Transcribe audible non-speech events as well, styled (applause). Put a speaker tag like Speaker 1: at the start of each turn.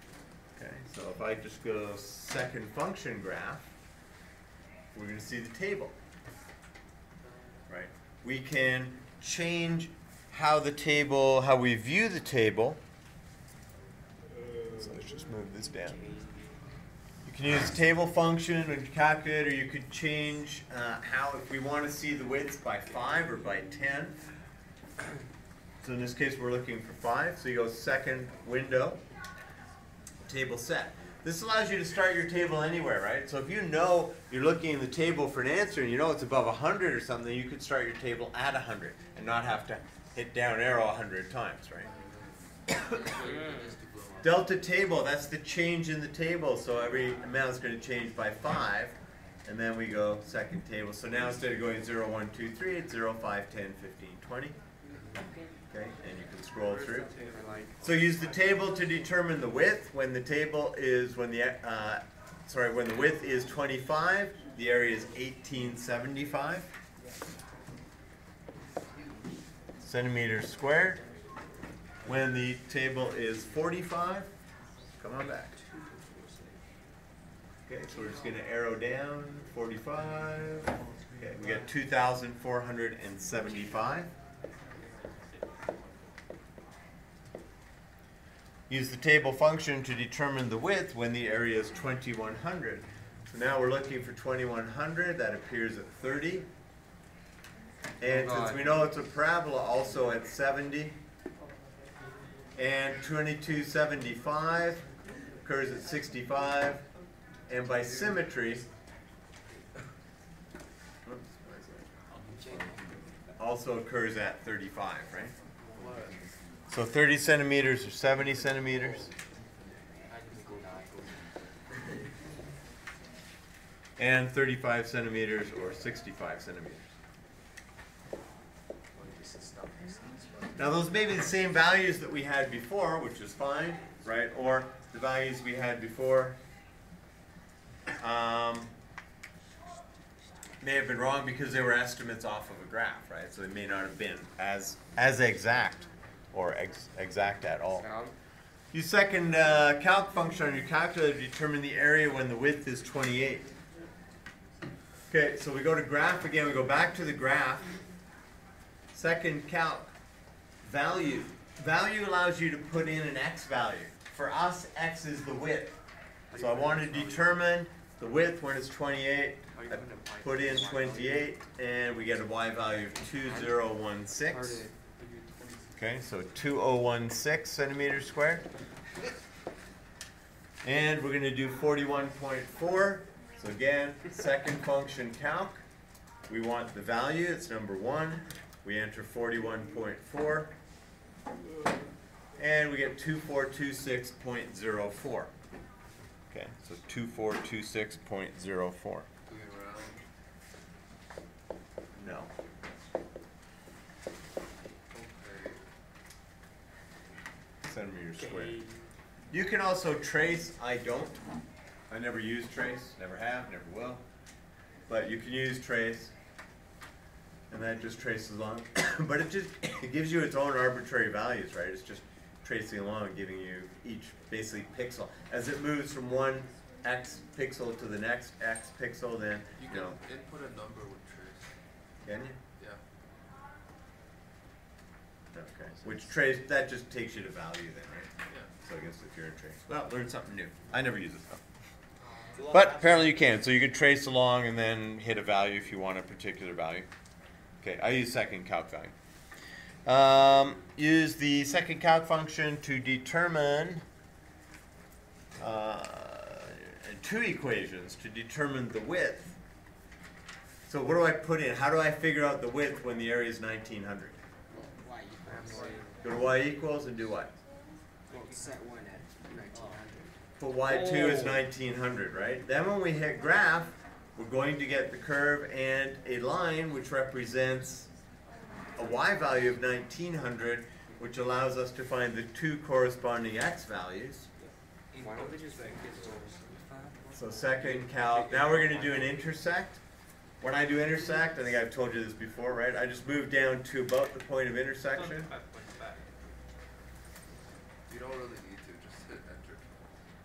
Speaker 1: Okay, so if I just go second function graph, we're going to see the table. Right? We can change how the table, how we view the table. So let's just move this down. You can use table function on your calculator. You could change uh, how, if we want to see the widths by 5 or by 10. So in this case, we're looking for 5. So you go second window, table set. This allows you to start your table anywhere, right? So if you know you're looking in the table for an answer and you know it's above 100 or something, you could start your table at 100 and not have to hit down arrow 100 times, right? (coughs) Delta table, that's the change in the table. So every amount is going to change by 5. And then we go second table. So now instead of going 0, 1, 2, 3, it's 0, 5, 10, 15, 20. Okay, and you can scroll through. So use the table to determine the width. When the table is, when the, uh, sorry, when the width is 25, the area is 1875 centimeters squared. When the table is 45, come on back. Okay, so we're just going to arrow down 45. Okay, we got 2,475. Use the table function to determine the width when the area is 2100. So now we're looking for 2100, that appears at 30. And since we know it's a parabola, also at 70. And 2275 occurs at 65. And by symmetry, also occurs at 35, right? So 30 centimeters or 70 centimeters. And 35 centimeters or 65 centimeters. Now those may be the same values that we had before, which is fine, right? Or the values we had before um, may have been wrong because they were estimates off of a graph, right? So they may not have been as as exact or ex- exact at all.
Speaker 2: Sound?
Speaker 1: Use second uh, calc function on your calculator to determine the area when the width is 28. Okay, so we go to graph again. We go back to the graph. Second calc value. Value allows you to put in an x value. For us, x is the width. So I want to determine the width when it's 28. I put in 28, and we get a y value of 2016. Okay, so two oh one six centimeters squared. And we're gonna do forty-one point four. So again, second function calc. We want the value, it's number one. We enter forty-one point four. And we get two four two six point zero four. Okay, so two four two six point zero four.
Speaker 3: Moving around.
Speaker 1: No.
Speaker 3: Okay.
Speaker 1: Centimeters squared. You can also trace, I don't. I never use trace, never have, never will. But you can use trace. And that just traces along. (coughs) but it just it gives you its own arbitrary values, right? It's just tracing along and giving you each basically pixel. As it moves from one x pixel to the next x pixel, then
Speaker 3: You
Speaker 1: you
Speaker 3: can
Speaker 1: know,
Speaker 3: input a number with trace.
Speaker 1: can you?
Speaker 3: Yeah.
Speaker 1: Okay. Which trace that just takes you to value then, right?
Speaker 3: Yeah.
Speaker 1: So I guess if you're in trace. Well, learn something new. I never use it though. Um, but apparently you can. So you could trace along and then hit a value if you want a particular value. Okay, I use second calc value. Um, use the second calc function to determine uh, two equations to determine the width. So what do I put in? How do I figure out the width when the area is 1900?
Speaker 4: Why
Speaker 1: Go to y equals and do what?
Speaker 4: well, set one at nineteen hundred.
Speaker 1: Put y2 is 1900, right? Then when we hit graph, we're going to get the curve and a line which represents a y value of 1900, which allows us to find the two corresponding x values.
Speaker 4: Why don't they just make
Speaker 1: So second calc, now we're gonna do an intersect. When I do intersect, I think I've told you this before, right? I just move down to about the point of intersection.
Speaker 3: You don't really need to, just hit enter.